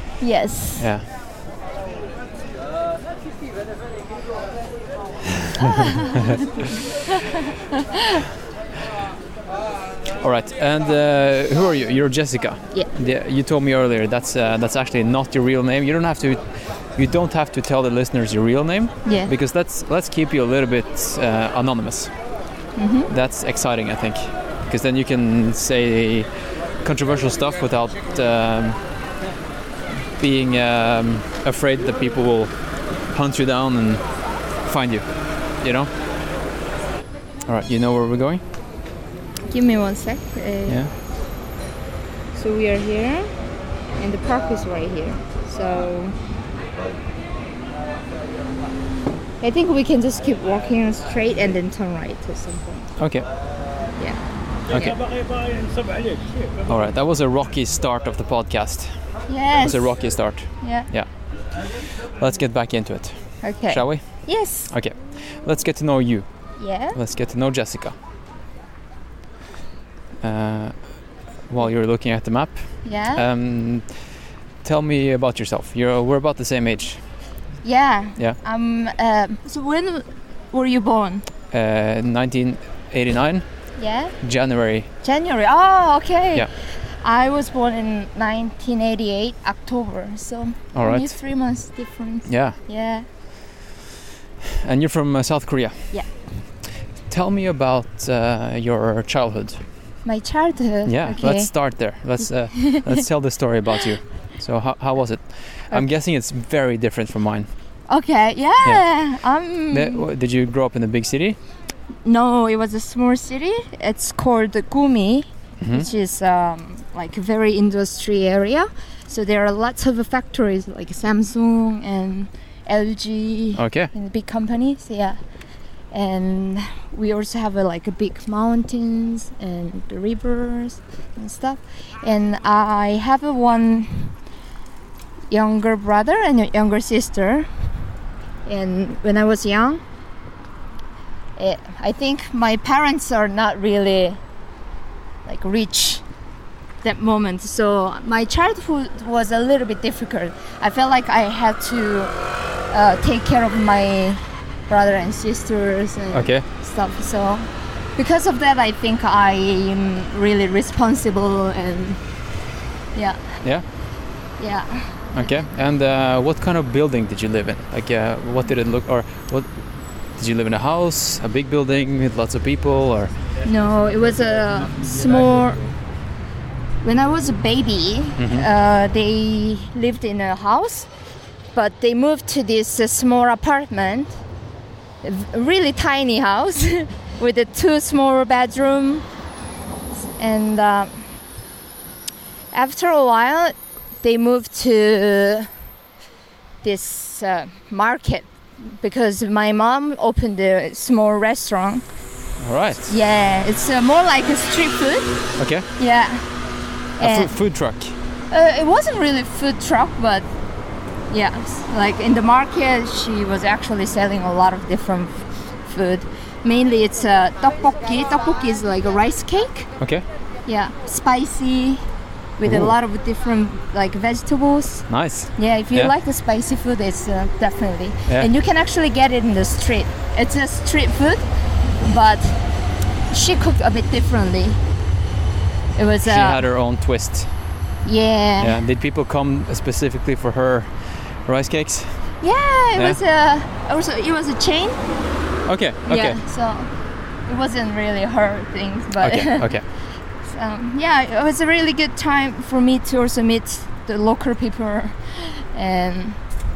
Yes. Yeah. All right, and uh, who are you? You're Jessica. Yeah. You told me earlier that's uh, that's actually not your real name. You don't have to, you don't have to tell the listeners your real name Yeah. because let's let's keep you a little bit uh, anonymous. Mhm. That's exciting, I think, because then you can say controversial stuff without um, being um, afraid that people will hunt you down and find you. You know. All right, you know where we're going. Give me one sec. Uh, Yeah. So we are here, and the park is right here. So I think we can just keep walking straight and then turn right at some point. Okay. Okay. All right, that was a rocky start of the podcast. That Yes. was a rocky start. Yeah. Let's get back into it, Okay. shall we? Yes. Okay. Let's get to know you. Yeah. Let's get to know Jessica. Uh, while you're looking at the map, Yeah. um, tell me about yourself. You're we're about the same age. yeah. yeah. Um. Uh, so when were you born? Uh, 1989, Yeah. January. January. Oh, okay. Yeah. I was born in 1988 October. So All only right. three months difference. Yeah. Yeah. And you're from uh, South Korea. Yeah. Tell me about uh, your childhood. My childhood. Yeah, Okay. let's start there. Let's uh, let's tell the story about you. So how, how was it? I'm guessing it's very different from mine. Okay, yeah. Um, Th- w- Did you grow up in a big city? no, it was a small city. It's called Gumi, Mhm. which is um, like a very industry area. So there are lots of factories like Samsung and LG Okay. and big companies. Yeah. And we also have uh, like a big mountains and the rivers and stuff. And I have uh, one younger brother and a younger sister. And when I was young, eh, I think my parents are not really like rich that moment. So my childhood was a little bit difficult. I felt like I had to uh, take care of my brother and sisters and Okay. stuff. So because of that, I think I am really responsible and yeah, Yeah. yeah. Okay. And uh, what kind of building did you live in? Like, uh, what did it look or what? Did you live in a house, a big building with lots of people, or No, it was a small. When I was a baby, uh, they lived in a house, but they moved to this uh, small apartment, a v- really tiny house with a two small bedroom. And uh, after a while, they moved to this uh, market because my mom opened a small restaurant. all right? Yeah, it's uh, more like a street food. Okay. Yeah. A And, fu- food truck. uh, it wasn't really food truck, but yeah, s- like in the market, she was actually selling a lot of different f- food. Mainly, it's uh, tteokbokki. Tteokbokki is like a rice cake. Okay. Yeah, spicy with a Ooh. lot of different like vegetables. Nice. Yeah, if you Yeah. like the spicy food, it's uh, definitely. Yeah. And you can actually get it in the street. It's a street food, but she cooked a bit differently. It was She uh, had her own twist. yeah. Yeah. Did people come specifically for her rice cakes? Yeah, it Yeah. was a also it was a chain. Okay. Okay. Yeah, so it wasn't really her thing, but Okay. Okay. um, yeah, it was a really good time for me to also meet the local people, and